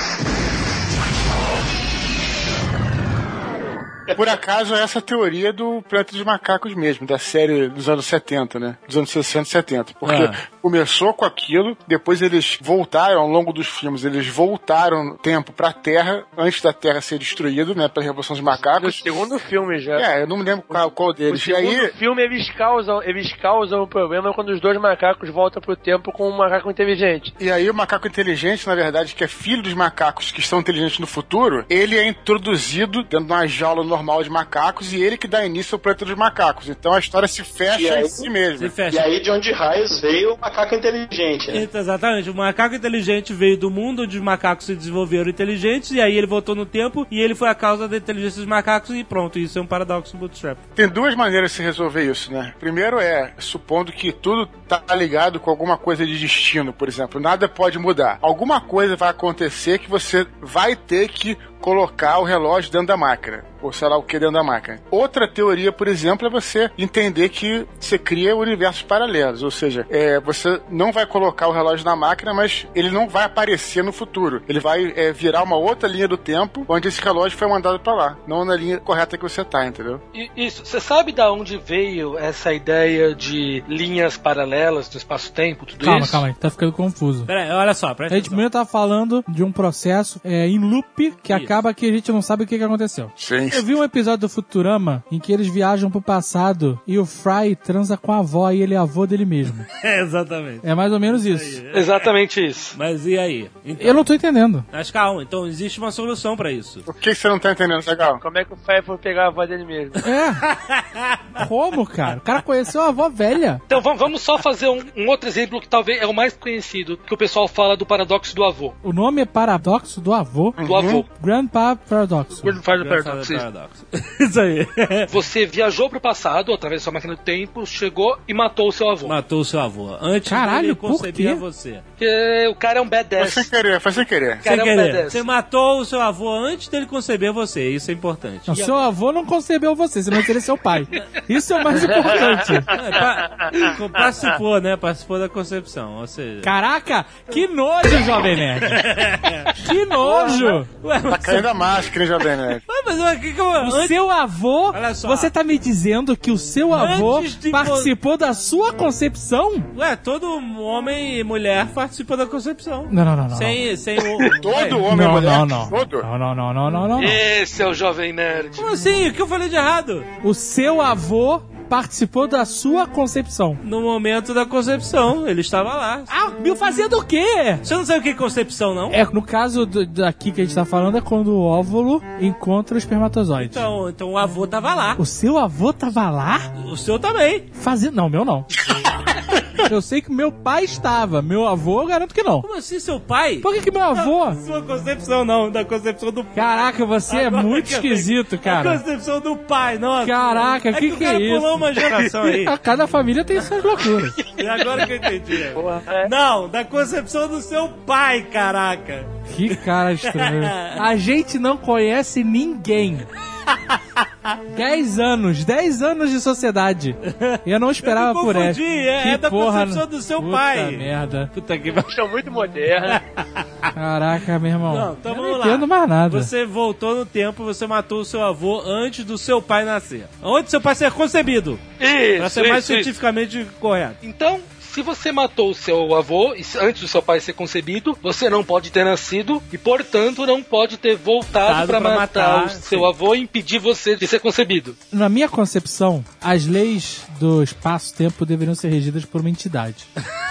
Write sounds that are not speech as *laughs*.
Por acaso, essa é a teoria do Planeta dos Macacos mesmo, da série dos anos 70, né? Dos anos 60 e 70. Porque Ah. começou com aquilo, depois eles voltaram, ao longo dos filmes, eles voltaram no tempo pra Terra, antes da Terra ser destruída, né? Pela Revolução dos No Macacos. segundo filme já. É, eu não me lembro qual, qual No deles. E segundo aí, filme eles causam, eles causam um problema quando os dois macacos voltam pro tempo com um macaco inteligente. E aí o macaco inteligente, na verdade, que é filho dos macacos que são inteligentes no futuro, ele é introduzido dentro de uma jaula normal de macacos e ele que dá início ao planeta dos macacos. Então a história se E fecha aí? em si mesma. Você fecha. *laughs* E aí de onde raios veio o macaco inteligente, né? Então, Exatamente, o macaco inteligente veio do mundo onde os macacos se desenvolveram inteligentes, e aí ele voltou no tempo, e ele foi a causa da inteligência dos macacos, e pronto, isso é um paradoxo bootstrap. Tem duas maneiras de se resolver isso, né? Primeiro é, supondo que tudo tá ligado com alguma coisa de destino, por exemplo. Nada pode mudar. Alguma coisa vai acontecer que você vai ter que colocar o relógio dentro da máquina. Ou sei lá o que dentro da máquina. Outra teoria, por exemplo, é você entender que você cria universos paralelos. Ou seja, é, você não vai colocar o relógio na máquina, mas ele não vai aparecer no futuro. Ele vai é, virar uma outra linha do tempo onde esse relógio foi mandado para lá. Não na linha correta que você tá, entendeu? E- Isso, você sabe da onde veio essa ideia de linhas paralelas do espaço-tempo, tudo Calma, isso? calma aí, tá ficando confuso. Peraí, olha só, A presta gente atenção. primeiro tá falando de um processo é, em loop que Isso. acaba que a gente não sabe o que, que aconteceu. Sim. Eu vi um episódio do Futurama em que eles viajam pro passado e o Fry transa com a avó e ele é avô dele mesmo. É, *laughs* exatamente. É mais ou menos isso. Exatamente isso. Mas e aí? Então, Eu não tô entendendo. Mas calma, então existe uma solução pra isso. O que que você não tá entendendo, Zagal? Como é que o Fire foi pegar a voz dele mesmo? É. Como, cara? O cara conheceu a avó velha. Então vamos, vamos só fazer um, um outro exemplo que talvez é o mais conhecido, que o pessoal fala do paradoxo do avô. O nome é Paradoxo do Avô. Uhum. Do avô. Grandpa Paradoxo. Grandfather é paradox. isso. Paradoxo. *laughs* Isso aí. Você viajou pro passado, através da sua máquina do tempo, chegou e matou o seu avô. Matou o seu avô. Antes Caralho, dele por conceber quê? a você. Porque o cara é um Foi badass. sem querer, foi sem querer. Cara, Sem é um querer. badass. Você matou o seu avô antes dele conceber você. Isso é importante. Não, seu avô não concebeu você, senão ele seria seu pai. Isso é o mais importante. É, pa- co- participou, né? Participou da concepção. Ou seja. Caraca, que nojo, Jovem Nerd. Que nojo. Ué, Tá mas, caindo a máscara, hein, Jovem Nerd? ué, Ah, mas ué, que que eu. O Antes, seu avô, Olha só. você tá me dizendo que o seu avô Antes de participou da sua concepção? ué, todo homem e mulher participou da concepção. Não, não, não, não. Sem, sem *laughs* o. Todo Ué, homem não, é mulher. não, não. Todo. Não, não, não, não, não, não, não. Esse é o jovem nerd. Como assim? O que eu falei de errado? O seu avô participou da sua concepção. No momento da concepção, ele estava lá. Ah, me fazendo o quê? Você não sabe o que é concepção, não? É, no caso do- daqui que a gente tá falando é quando o óvulo encontra o espermatozoide. Então, então o avô estava lá. O seu avô tava lá O seu também. fazendo. Não, meu *laughs* não. Eu sei que meu pai estava, meu avô eu garanto que não. Como assim, seu pai? Por que, que meu avô? Sua concepção não, da concepção do pai. Caraca, você é muito esquisito, A cara. concepção do pai, não. a- Caraca, é que o que cara é isso? pulou uma geração *laughs* aí. Cada família tem suas loucuras. E agora que eu entendi. é. Não, da concepção do seu pai, caraca. Que cara estranho. A gente não conhece ninguém. 10 anos, 10 anos de sociedade. Eu não esperava Eu me por essa. confundi, é- Que é da porra, concepção do seu puta pai. merda. Puta que Vocês estão muito modernos. Caraca, meu irmão. Não, então eu vamos não lá. entendo mais nada. Você voltou no tempo, você matou o seu avô antes do seu pai nascer. Antes do seu pai ser concebido. Pra Isso, ser mais isso, isso. cientificamente correto. Então, se você matou o seu avô e se- antes do seu pai ser concebido, você não pode ter nascido e, portanto, não pode ter voltado Voltado para pra matar, matar, o seu sim. avô e impedir você de ser concebido. Na minha concepção, as leis do espaço-tempo deveriam ser regidas por uma entidade.